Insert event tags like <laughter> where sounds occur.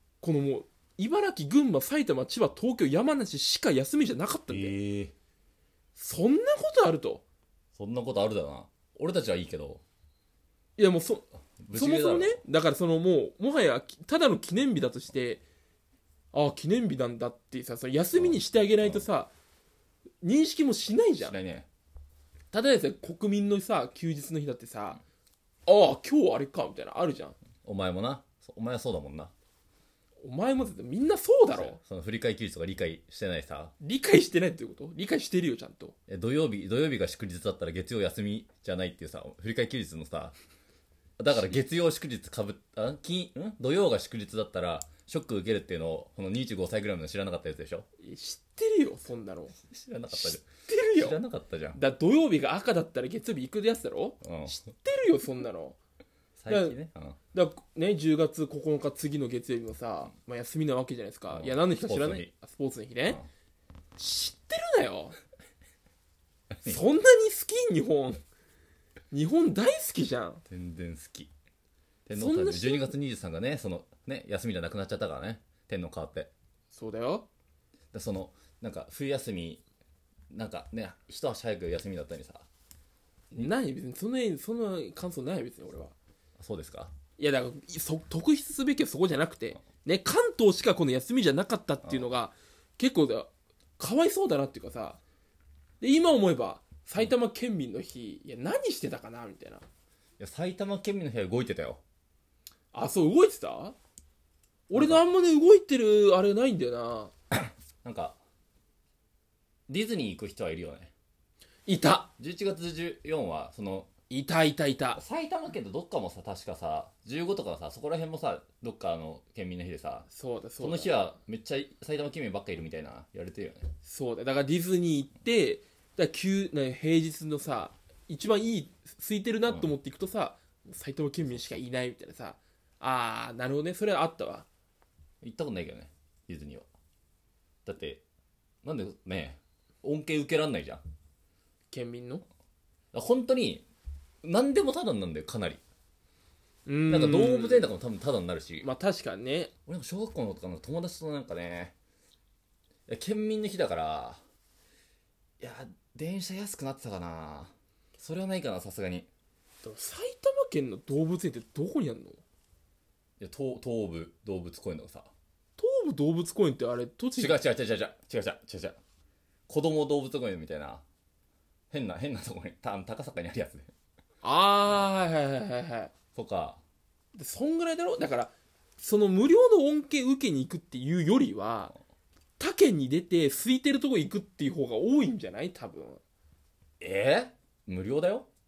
このもう茨城群馬埼玉千葉東京山梨しか休みじゃなかったんで、ええそんなことあるとそんなことあるだな俺たちはいいけどいやもうそぶちそ切もれだそろもねだからそのもうもはやきただの記念日だとしてああ記念日なんだってさその休みにしてあげないとさ、認識もしないじゃしんないねただでさえ国民のさ休日の日だってさ、ああ今日あれかみたいなのあるじゃんお前もなそお前はそうだもんなお前もだってみんなそうだろその振り替え休日とか理解してないさ理解してないっていうこと理解してるよちゃんとえ土曜日土曜日が祝日だったら月曜休みじゃないっていうさ振り替え休日のさだから月曜祝日かぶっあ金ん土曜が祝日だったらショック受けるっていうのをこの25歳ぐらいまで知らなかったやつでしょいや知ってるよそんなの知らなかったじゃ知ってるん知らよなかったじゃん、だ土曜日が赤だったら月曜日行くやつだろうん、知ってるよそんなの最近ね、うん、だね10月9日次の月曜日もさ、まあ、休みなわけじゃないですか、うんいや何の日か知らないススポーツの日ね、知ってるな <laughs> よ何そんなに好き日本日本大好きじゃん全然好き天そ皇んな誕知ら生日12月23がねそのね休みじゃなくなっちゃったからね天皇変わってそうだよでそのなんか冬休みなんかね一足早く休みだったのにさない別にそんなそんな感想ない別に俺はそうですかいやだからいそ特筆すべきはそこじゃなくて、ね、関東しかこの休みじゃなかったっていうのが結構だかわいそうだなっていうかさで今思えば埼玉県民の日いや何してたかなみたいないや埼玉県民の部屋動いてたよあそう動いてた俺のあんまね動いてるあれないんだよななんかディズニー行く人はいるよねいた11月14はそのいたいたいた埼玉県とどっかもさ確かさ15とかさそこら辺もさどっかの県民の日でさそうだそうだその日はめっちゃ埼玉県民ばっかいるみたいな言われてるよねそうだだからディズニー行ってだから急な平日のさ一番いい空いてるなと思って行くとさ、埼玉県民しかいないみたいなさああなるほどねそれはあったわ行ったことないけどねディズニーはだってなんでね恩恵受けらんないじゃん県民の本当に何でもタダになるんだよかなりななんか動物園とかも多分タダになるしまあ確かにね俺なんか小学校のとかの友達となんかねいや県民の日だからいや電車安くなってたかなそれはないかなさすがにいでも埼玉県の動物園ってどこにあるのや東東武動物公園とかさ東武動物公園ってあれ栃違木う違う違う違う違う違う違う違う違う子供動物公園みたいな変な変なとこにた高坂にあるやつねああはいはいはいはいとかでそんぐらいだろだからその無料の恩恵受けに行くっていうよりは他県に出て空いてるとこ行くっていう方が多いんじゃない多分えー、無料だよ